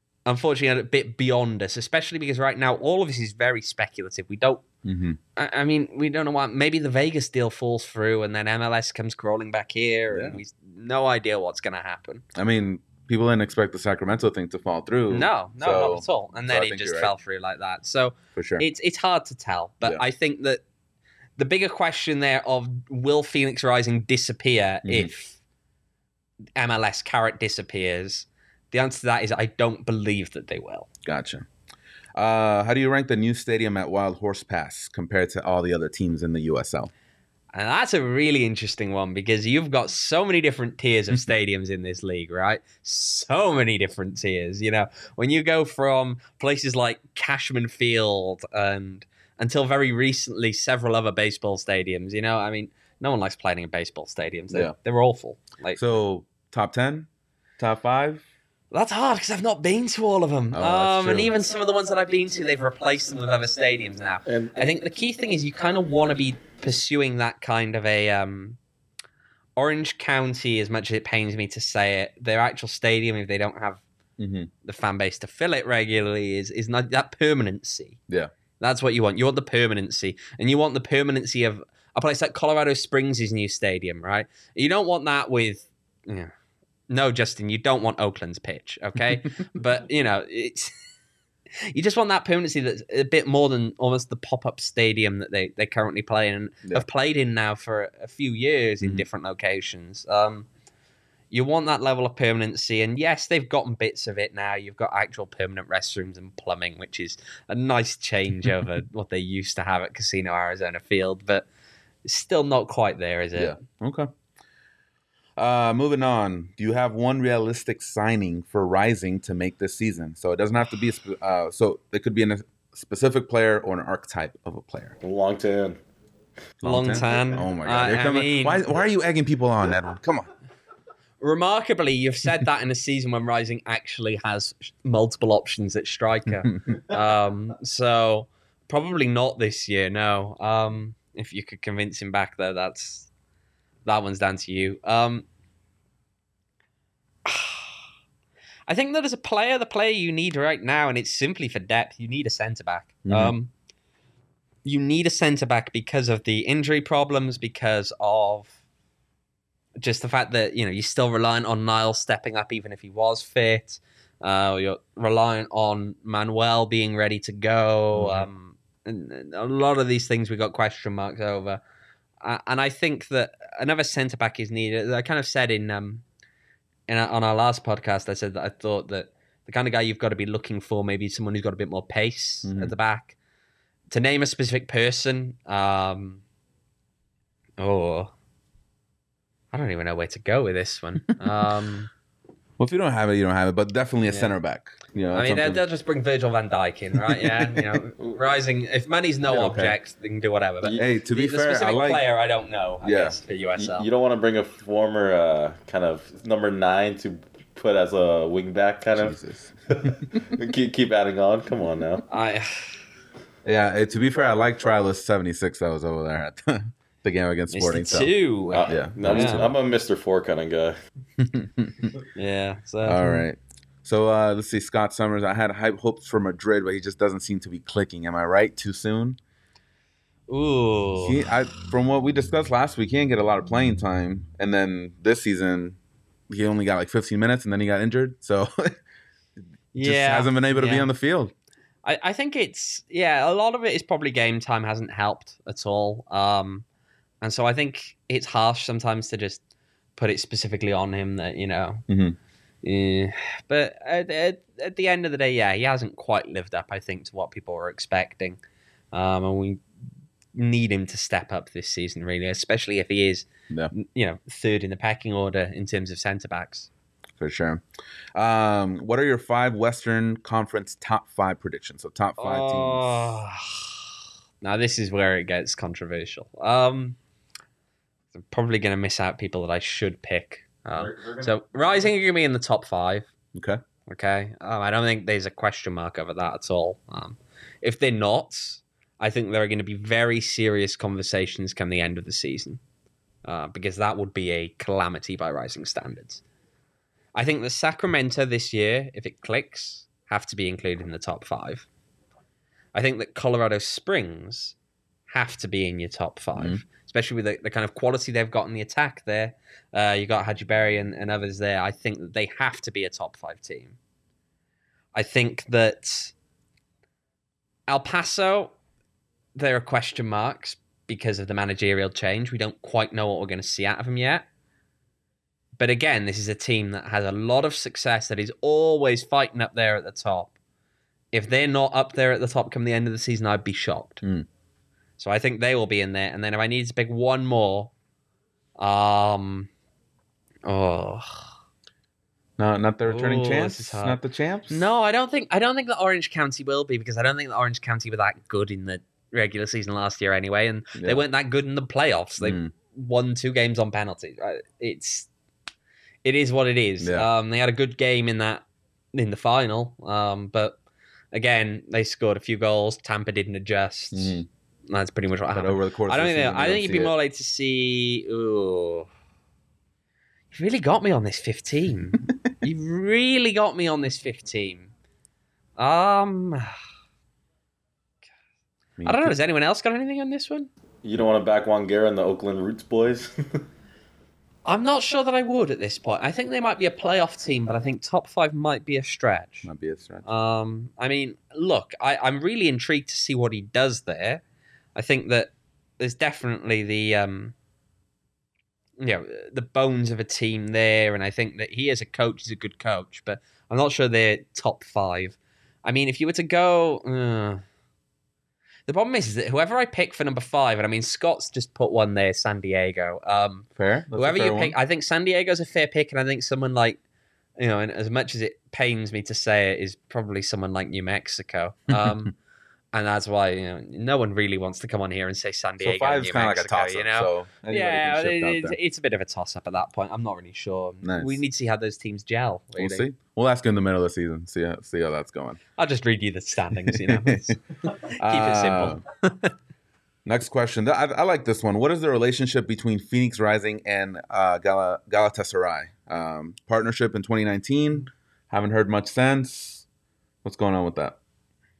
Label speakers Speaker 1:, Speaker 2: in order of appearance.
Speaker 1: unfortunately a bit beyond us, especially because right now all of this is very speculative. We don't
Speaker 2: Mhm.
Speaker 1: I I mean, we don't know what. Maybe the Vegas deal falls through, and then MLS comes crawling back here, and
Speaker 2: Yeah.
Speaker 1: we no idea what's going to happen.
Speaker 2: I mean, people didn't expect the Sacramento thing to fall through.
Speaker 1: No, no,
Speaker 2: So-
Speaker 1: not at all. And then
Speaker 2: I
Speaker 1: it just
Speaker 2: you're
Speaker 1: fell through like that. So
Speaker 2: for sure.
Speaker 1: it's it's hard to tell, but
Speaker 2: Yeah.
Speaker 1: I think that the bigger question there of will Phoenix Rising disappear
Speaker 2: Mhm.
Speaker 1: if MLS carrot disappears? The answer to that is I don't believe that they will.
Speaker 2: Gotcha. Uh, how do you rank the new stadium at Wild Horse Pass compared to all the other teams in the USL?
Speaker 1: And that's a really interesting one because you've got so many different tiers of stadiums in this league, right? So many different tiers. You know, when you go from places like Cashman Field and until very recently several other baseball stadiums, you know, I mean, no one likes playing in baseball stadiums. They're,
Speaker 2: Yeah.
Speaker 1: they're awful. Like
Speaker 2: So top ten, top five.
Speaker 1: That's hard because I've not been to all of them.
Speaker 2: Oh,
Speaker 1: um, and even some of the ones that I've been to, they've replaced them with other stadiums now.
Speaker 3: And
Speaker 1: I think the key thing is you kind of want to be pursuing that kind of a um, Orange County. As much as it pains me to say it, their actual stadium, if they don't have
Speaker 2: Mm-hmm.
Speaker 1: the fan base to fill it regularly, is is not that permanency.
Speaker 2: Yeah.
Speaker 1: that's what you want. You want the permanency, and you want the permanency of a place like Colorado Springs' new stadium, right? You don't want that with. Yeah. No, Justin, you don't want Oakland's pitch, okay? but you know, it's you just want that permanency that's a bit more than almost the pop-up stadium that they they currently play in and
Speaker 2: Yeah.
Speaker 1: have played in now for a, few years in
Speaker 2: Mhm.
Speaker 1: different locations. Um, you want that level of permanency, and yes, they've gotten bits of it now. You've got actual permanent restrooms and plumbing, which is a nice change over what they used to have at Casino Arizona Field, but it's still not quite there, is it?
Speaker 2: Yeah. Okay. Uh, moving on. Do you have one realistic signing for Rising to make this season? So it doesn't have to be a spe- uh, so it could be in a specific player or an archetype of a player.
Speaker 3: long tan.
Speaker 1: Long tan.
Speaker 2: Oh my god!
Speaker 1: I-
Speaker 2: They're
Speaker 1: I
Speaker 2: coming-
Speaker 1: mean-
Speaker 2: why, why are you egging people on, Edward? Come on.
Speaker 1: Remarkably, you've said that in a season when Rising actually has multiple options at striker. um, so probably not this year. No. Um, if you could convince him back though, that's that one's down to you. Um, I think that as a player, the player you need right now, and it's simply for depth, you need a centre back.
Speaker 2: Mhm.
Speaker 1: Um, you need a centre back because of the injury problems, because of just the fact that you know you're still reliant on Niles stepping up, even if he was fit. Uh, you're reliant on Manuel being ready to go.
Speaker 2: Mhm.
Speaker 1: Um, and, and a lot of these things we got question marks over. Uh, and I think that another centre back is needed. I kind of said in um in on our last podcast, I said that I thought that the kind of guy you've got to be looking for maybe someone who's got a bit more pace
Speaker 2: Mhm.
Speaker 1: at the back. To name a specific person, um, oh, I don't even know where to go with this one. Um,
Speaker 2: Well, if you don't have it, you don't have it. But definitely a
Speaker 1: Yeah.
Speaker 2: center back. You know,
Speaker 1: I mean, they'll, they'll just bring Virgil van Dijk in, right? Yeah, you know, rising. If money's no
Speaker 3: Yeah, okay.
Speaker 1: object, they can do whatever. But
Speaker 2: hey, to
Speaker 1: the,
Speaker 2: be
Speaker 1: the
Speaker 2: fair, I
Speaker 1: specific
Speaker 2: like.
Speaker 1: player, I don't know. I
Speaker 2: Yeah.
Speaker 1: guess for USL.
Speaker 3: you don't want to bring a former uh, kind of number nine to put as a wing back, kind
Speaker 2: Jesus.
Speaker 3: of. keep, keep adding on. Come on now.
Speaker 1: I,
Speaker 2: Yeah, eh, to be fair, I like Trilist seventy six that was over there at the, the game against Sporting.
Speaker 1: Mr.
Speaker 2: So.
Speaker 1: Two.
Speaker 3: Uh,
Speaker 2: Yeah.
Speaker 3: no, I'm,
Speaker 1: Yeah.
Speaker 3: I'm a Mr. Four kind of guy.
Speaker 1: Yeah. So,
Speaker 2: All right. So uh, let's see, Scott Summers. I had high hopes for Madrid, but he just doesn't seem to be clicking. Am I right? Too soon?
Speaker 1: Ooh.
Speaker 2: He, I, from what we discussed last week, he didn't get a lot of playing time, and then this season, he only got like 15 minutes, and then he got injured. So just
Speaker 1: yeah.
Speaker 2: hasn't been able to be on the field.
Speaker 1: I, I think it's yeah, a lot of it is probably game time hasn't helped at all. Um and so I think it's harsh sometimes to just put it specifically on him that, you know.
Speaker 2: Mhm.
Speaker 1: Yeah. But at, at, at the end of the day, yeah, he hasn't quite lived up, I think, to what people were expecting. Um and we need him to step up this season, really, especially if he is,
Speaker 2: Yeah.
Speaker 1: you know, third in the pecking order in terms of centre backs.
Speaker 2: For sure. Um, what are your five Western Conference top five predictions? So top five teams.
Speaker 1: Oh. Now this is where it gets controversial. Um, I'm probably going to miss out people that I should pick. Um, so Rising are going to be in the top five.
Speaker 2: Okay.
Speaker 1: Okay, um, I don't think there's a question mark over that at all. Um, if they're not, I think there are going to be very serious conversations come the end of the season, uh, because that would be a calamity by Rising standards. I think the Sacramento this year, if it clicks, have to be included in the top five. I think that Colorado Springs have to be in your top 5 especially with the, the kind of quality they've got in the attack there. Uh, you got Hadji Barry and, and others there. I think that they have to be a top five team. I think that El Paso, there are question marks because of the managerial change. We don't quite know what we're going to see out of them yet. But again, this is a team that has a lot of success that is always fighting up there at the top. If they're not up there at the top come the end of the season, I'd be shocked.
Speaker 2: Mm.
Speaker 1: So I think they will be in there. And then if I need to pick one more, um, oh
Speaker 2: No, not the returning
Speaker 1: Ooh,
Speaker 2: champs. Not the champs.
Speaker 1: no, I don't think I don't think the Orange County will be because I don't think the Orange County were that good in the regular season last year anyway, and
Speaker 2: Yeah.
Speaker 1: they weren't that good in the playoffs. They
Speaker 2: Mm.
Speaker 1: won two games on penalties. It's it is what it is.
Speaker 2: Yeah.
Speaker 1: Um, they had a good game in that in the final, um, but again, they scored a few goals. Tampa didn't adjust.
Speaker 2: Mhm.
Speaker 1: That's pretty much what
Speaker 2: But
Speaker 1: happened.
Speaker 2: over the course,
Speaker 1: I don't think. I think you'd be
Speaker 2: it.
Speaker 1: more like to see. Ooh, you really got me on this fifteen. you really got me on this fifteen. Um, I
Speaker 2: mean,
Speaker 1: don't know. Has anyone else got anything on this one?
Speaker 3: You don't want to back Juan Guerra and the Oakland Roots boys?
Speaker 1: I'm not sure that I would at this point. I think they might be a playoff team, but I think top five might be a stretch.
Speaker 2: Might be a stretch.
Speaker 1: Um, I mean, look, I, I'm really intrigued to see what he does there. I think that there's definitely the um, you know, the bones of a team there, and I think that he as a coach is a good coach, but I'm not sure they're top five. I mean, if you were to go, uh, the problem is, is that whoever I pick for number five, and I mean Scott's just put one there, San Diego. Um,
Speaker 2: fair. That's
Speaker 1: whoever
Speaker 2: fair
Speaker 1: you
Speaker 2: one.
Speaker 1: pick, I think San Diego's a fair pick, and I think someone like, you know, and as much as it pains me to say it, is probably someone like New Mexico. Um, and that's why you know no one really wants to come on here and say San Diego.
Speaker 2: so five's kind of like a toss
Speaker 1: you know.
Speaker 2: So
Speaker 1: yeah, it- it's, it's a bit of a toss up at that point. I'm not really sure.
Speaker 2: Nice.
Speaker 1: We need to see how those teams gel. Really.
Speaker 2: We'll see. We'll ask you in the middle of the season. See how see how that's going.
Speaker 1: I'll just read you the standings. You know, keep it simple.
Speaker 2: Uh, next question. I, I like this one. What is the relationship between Phoenix Rising and uh, Gal- Galatasaray? Um, partnership in 2019. Haven't heard much since. What's going on with that?